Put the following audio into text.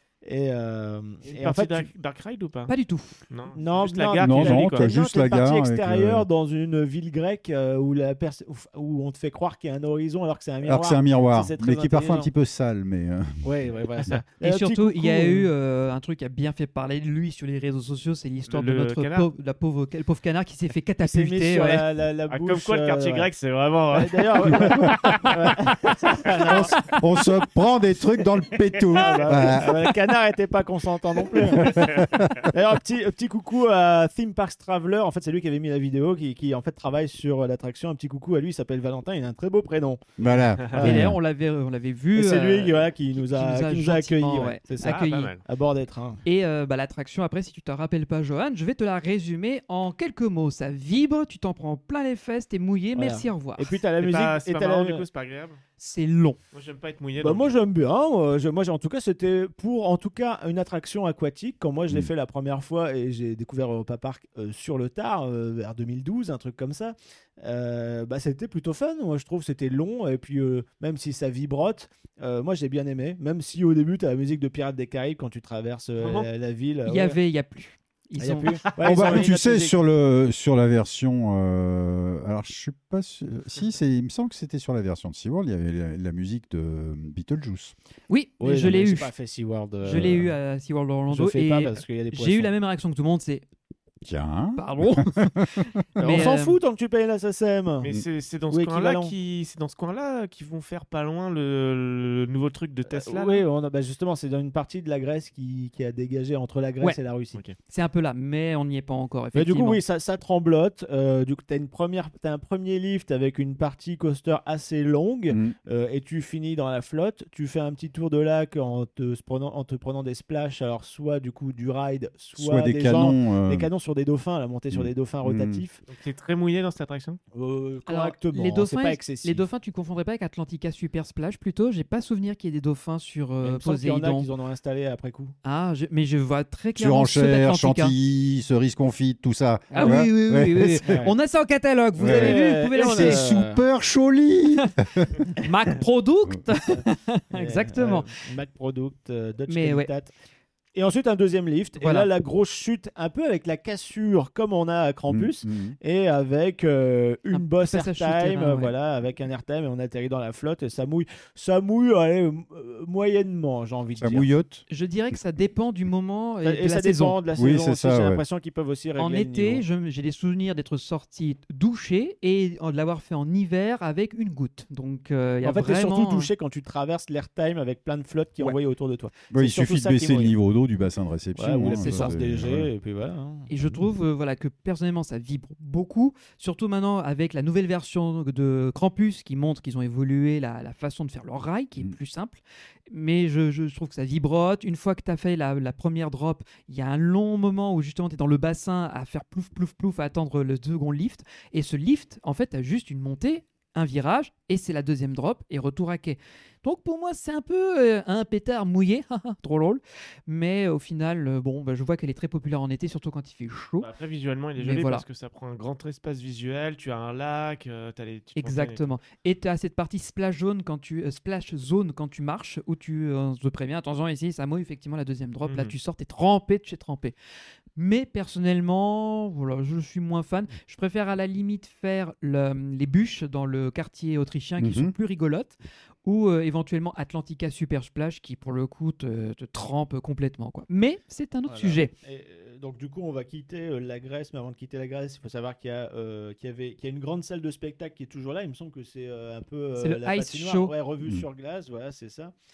Et, euh, une et en partie fait, Dark, tu- Dark Ride ou pas hein. Pas du tout. Non, non, juste la gare. Non, tu l'as non, dit, t'as quoi. juste t'es la parti gare avec, extérieure euh, dans une ville grecque euh, où, la pers- où f- où on te fait croire qu'il y a un horizon alors que c'est un miroir. Alors que c'est un miroir, Ça, c'est très mais qui est parfois un petit intelligent. peu sale, mais. euh, Ouais, ouais, voilà, ça. Et un petit surtout, il y a coucou, eu euh, euh, un truc qui a bien fait parler de lui sur les réseaux sociaux, c'est l'histoire de Le notre canard. pauvre, la pauvre, le pauvre canard qui s'est fait s'est mis catapulter. sur ouais. la- la- la Ah, comme bouche, quoi, le quartier euh, grec, Ah, c'est vraiment. Ouais, euh, D'ailleurs, ouais. on, se, on se prend des trucs dans le pétou. Ah bah, Voilà. ah bah, le canard était pas consentant non plus. D'ailleurs, un petit, un petit coucou à Theme Parks Traveler. En fait, c'est lui qui avait mis la vidéo, qui, qui, en fait travaille sur l'attraction. Un petit coucou à lui, il s'appelle Valentin, il a un très beau prénom. Euh, Voilà. Ah, Et d'ailleurs, on l'avait, on l'avait vu. Et c'est euh, lui qui, voilà, qui nous a, qui nous a accueillis. gentiment, ouais. Ah. ouais, C'est ça. accueillis. À bord des trains. Et euh, bah, l'attraction, après, si tu te rappelles pas, Johan, je vais te la résumer en quelques mots. Ça vibre, tu t'en prends plein les fesses, t'es mouillé, Voilà. merci, au revoir. Et puis t'as la C'est musique. pas, c'est et pas t'as la- marrant, du coup, c'est pas agréable. C'est long. Moi, j'aime pas être mouillé. Bah, donc- moi j'aime bien. Moi, je- moi, j'ai- en tout cas, c'était pour en tout cas une attraction aquatique. Quand Mm. moi je l'ai fait la première fois et j'ai découvert Europa Park euh, sur le tard, euh, vers 2012, un truc comme ça. euh, bah, c'était plutôt fun. Moi je trouve c'était long et puis euh, même si ça vibrote, euh, moi j'ai bien aimé. Même si au début t'as la musique de Pirates des Caraïbes quand tu traverses euh, Vraiment la, la ville. Oh. Il y ouais. avait, il y a plus. Ils Ah, il y a ont- plus. Ouais, Oh, ils ont bah, enlevé tu la sais, musique. sur, le, sur la version. euh, alors, je suis pas sûr. Si, c'est- il me semble que c'était sur la version de SeaWorld, il y avait la, la musique de Beetlejuice. Oui, Oui, je non, l'ai mais j'ai eu. pas fait SeaWorld, euh, Je l'ai eu à SeaWorld Orlando. je fais et pas parce qu'il y a des J'ai eu poissons. la même réaction que tout le monde, c'est Tiens. pardon. Mais Mais, on s'en euh, fout tant que tu payes la SSM. Mais c'est c'est dans Ou ce coin-là équivalent. qui, c'est dans ce coin-là qu'ils vont faire pas loin le, le nouveau truc de Tesla. Oui, là. on a- bah, justement, c'est dans une partie de la Grèce qui, qui a dégagé entre la Grèce Ouais. et la Russie. C'est un peu là, mais on n'y est pas encore. Mais du Effectivement. coup, oui, ça, ça tremblote. Euh, du coup, t'as une première, t'as un premier lift avec une partie coaster assez longue, Mm. euh, et tu finis dans la flotte. Tu fais un petit tour de lac en te se prenant, en te prenant des splashs. Alors soit du coup du ride, soit, Soit des gens- canons, euh. Mm. des canons sur des dauphins, la montée sur des dauphins rotatifs. Donc t'es très mouillé dans cette attraction. Euh, Alors, correctement. les hein, dauphins, c'est pas excessif. les dauphins, tu confondrais pas avec Atlantica Super Splash plutôt J'ai pas souvenir qu'il y ait des dauphins sur Il euh, me semble qu'il y en a Poséidon. qu'ils en ont installé après coup. Ah, je- mais je vois très clairement ceux Surenchère, d'Atlantica. chantilly, cerise confite, tout ça. Ah oui, Tu vois oui, oui, Ouais. oui, oui. C'est- On a ça en catalogue, vous Ouais. avez vu, vous Euh, pouvez et l'acheter. c'est sous- Super choli Mac Product Exactement. Euh, Mac Product, euh, Dutch Mais ouais. Qualitat. Et ensuite un deuxième lift. Voilà. Et là, la grosse chute, un peu avec la cassure comme on a à Mmh, Krampus, et avec euh, une Mm. Un bosse passage airtime, souterrain, euh, hein, ouais. voilà, avec un airtime, et on atterrit dans la flotte, et ça mouille. Ça mouille allez, euh, moyennement, j'ai envie de Ça dire. mouillote. Je dirais que ça dépend du moment et, Et, Euh, de ça la dépend saison. de la Oui, saison. c'est aussi, ça, J'ai ouais. l'impression qu'ils peuvent aussi régler En le été, niveau. je- j'ai des souvenirs d'être sorti douché et de l'avoir fait en hiver avec une goutte. Donc, euh, il y a En fait, t'es vraiment... surtout touché quand tu traverses l'airtime avec plein de flottes qui est Ouais. envoyée autour de toi. Bon, Bah, il C'est surtout suffit de ça qui baisser le mouille. niveau d'eau du bassin de réception. Ouais, ou la hein, puissance c'est- des jets, voilà. et puis voilà. hein. Et je trouve euh, voilà, que personnellement, ça vibre beaucoup. Surtout maintenant, avec la nouvelle version de Krampus qui montre qu'ils ont évolué la, la façon de faire leur rail, qui est plus simple. Mais je, je trouve que ça vibrote. Une fois que tu as fait la, la première drop, il y a un long moment où justement tu es dans le bassin à faire plouf, plouf, plouf, à attendre le second lift. Et ce lift, en fait, tu as juste une montée, un virage, et c'est la deuxième drop et retour à quai. Donc pour moi, c'est un peu euh, un pétard mouillé, haha, trop drôle. Mais au final, euh, bon, bah, je vois qu'elle est très populaire en été, surtout quand il fait chaud. Bah, après, visuellement, il est Mais joli voilà. parce que ça prend un grand espace visuel. Tu as un lac, euh, t'as les petites montagnes et tout. Exactement. Et tu as cette partie splash zone quand tu euh, splash zone quand tu marches où tu euh, on te préviens attention ici ça mouille effectivement la deuxième drop là Mhm. tu sors t'es trempé de chez trempé. Mais personnellement voilà je suis moins Mm. fan. Je préfère à la limite faire le- les bûches dans le quartier autrichien qui Mhm. sont plus rigolotes ou euh, éventuellement Atlantica Super Splash qui pour le coup te, te trempe complètement quoi. Mais c'est un autre Voilà. sujet. Et, euh, donc du coup, on va quitter euh, la Grèce, mais avant de quitter la Grèce, il faut savoir qu'il y, a, euh, qu'il y avait, qu'il y a une grande salle de spectacle qui est toujours là. Il me semble que c'est euh, un peu euh, C'est le la Ice patinoire. Show. ouais, revue Mm. sur glace, voilà, c'est ça.